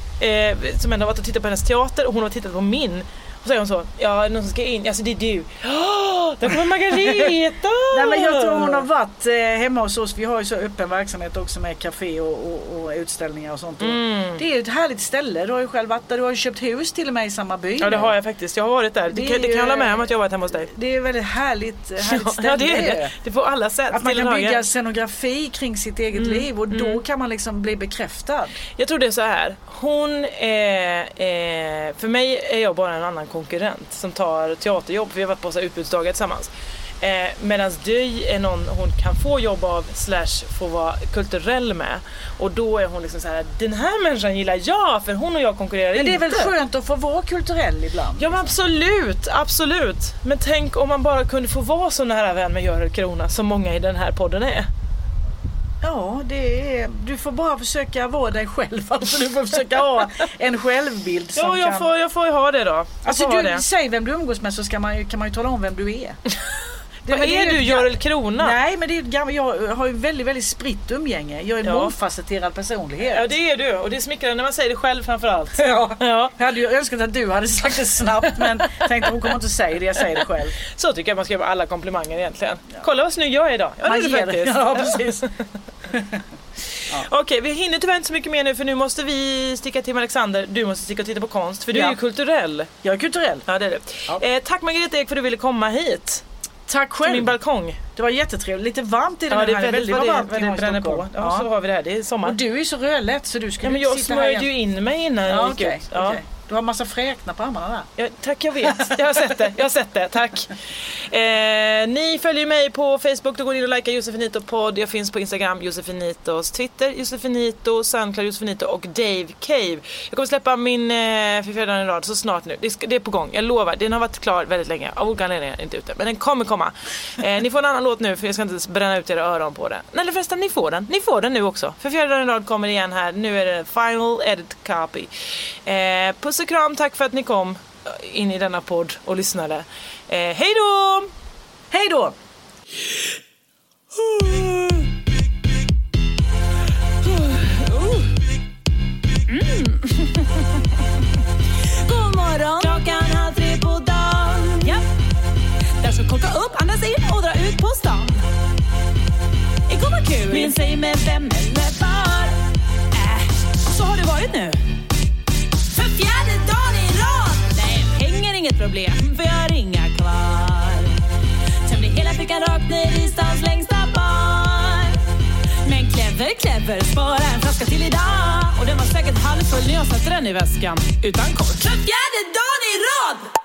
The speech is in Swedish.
eh, som ändå har varit och tittat på hennes teater och hon har tittat på min. Och så säger hon så, ja någon som ska in, alltså det är du. Där kommer Margareta! Nej, men jag tror hon har varit eh, hemma hos oss. Vi har ju så öppen verksamhet också med café och, och, och utställningar och sånt. Mm. Det är ju ett härligt ställe. Du har ju själv varit där. Du har ju köpt hus till och med i samma by. Ja det har jag faktiskt, jag har varit där. Det, Det kan, är det kan jag hålla med om att jag har varit hemma hos dig. Det är ett väldigt härligt, härligt ställe. Ja det är det. Det får alla sätt Att man kan bygga scenografi kring sitt eget Mm, liv och då kan man liksom bli bekräftad. Jag tror det är så här. Hon är, eh, för mig är jag bara en annan konkurrent som tar teaterjobb. Vi har varit på så utbudsdagar tillsammans. Eh, Medan du är någon hon kan få jobb av slash få vara kulturell med. Och då är hon liksom så här. den här människan gillar jag för hon och jag konkurrerar Men det är inte. väl skönt att få vara kulturell ibland? Ja men absolut, absolut. Men tänk om man bara kunde få vara så nära vän med Görel Krona som många i den här podden är. Ja, det är, du får bara försöka vara dig själv. Alltså, du får försöka ha en självbild som Ja, jag kan... får, jag får ju ha det då. Jag Alltså du, det. säg vem du umgås med så ska man, kan man ju tala om vem du är. Det, Vad är du Görel Krona? Nej men det är gammalt, jag har ju väldigt väldigt spritt umgänge. Jag är en Ja. mångfacetterad personlighet. Ja det är du och det är smickrande när man säger det själv framförallt. Ja. Ja. Jag hade ju önskat att du hade sagt det snabbt men tänkte hon kommer inte säga det, jag säger det själv. Så tycker jag man ska göra med alla komplimanger egentligen. Kolla vad snygg jag är idag. Ja, Man det är det faktiskt. Ja, precis. Okej, vi hinner tyvärr inte så mycket mer nu för nu måste vi sticka till Alexander. Du måste sticka och titta på konst för du Ja. är ju kulturell. Jag är kulturell. Ja, det är det. Eh, tack Margareta Ek för att du ville komma hit. Tack Till själv. min balkong. Det var jättetrevligt. Lite varmt i den Ja, det är här. väldigt Väldigt det, varmt i det bränner på. Stockholm. Ja, så har vi det här. Det är sommar. Och du är så rödlätt så du skulle Ja, men inte jag här smörjde ju in mig innan jag Ja, gick okej, ut. Ja. okej. Du har massa fräknar på armarna där. Ja, tack, jag vet. Jag har sett det. Jag har sett det. Tack. Eh, ni följer mig på Facebook. Då går ni in och likar Josefinito podd. Jag finns på Instagram, Josefinitos Twitter, Josefinito, Soundcloud, Josefinito och Dave Cave. Jag kommer släppa min eh, För fjärde i rad så snart nu. Det, ska, det är på gång. Jag lovar. Den har varit klar väldigt länge. Av olika anledningar inte ute. Men den kommer komma. Eh, ni får en annan låt nu för jag ska inte bränna ut era öron på den. Eller förresten, ni får den. Ni får den nu också. För fjärde i rad kommer igen här. Nu är det final edit copy. Eh, puss och kram. Tack för att ni kom in i denna podd och lyssnade. Eh, hej då! Hej då! God morgon, klockan halv tre på dagen. Ja. Där ska korka upp, andas in och dra ut på stan. Igår var kul. Minns ej med vem eller var. Äh, så har det varit nu. Inget problem, för jag har inga kvar. Tömde hela fickan rakt ner i stans längsta bar. Men clever, clever, spara en flaska till idag. Och den var säkert halvfull när jag satte den i väskan. Utan kort. För fjärde dagen i rad!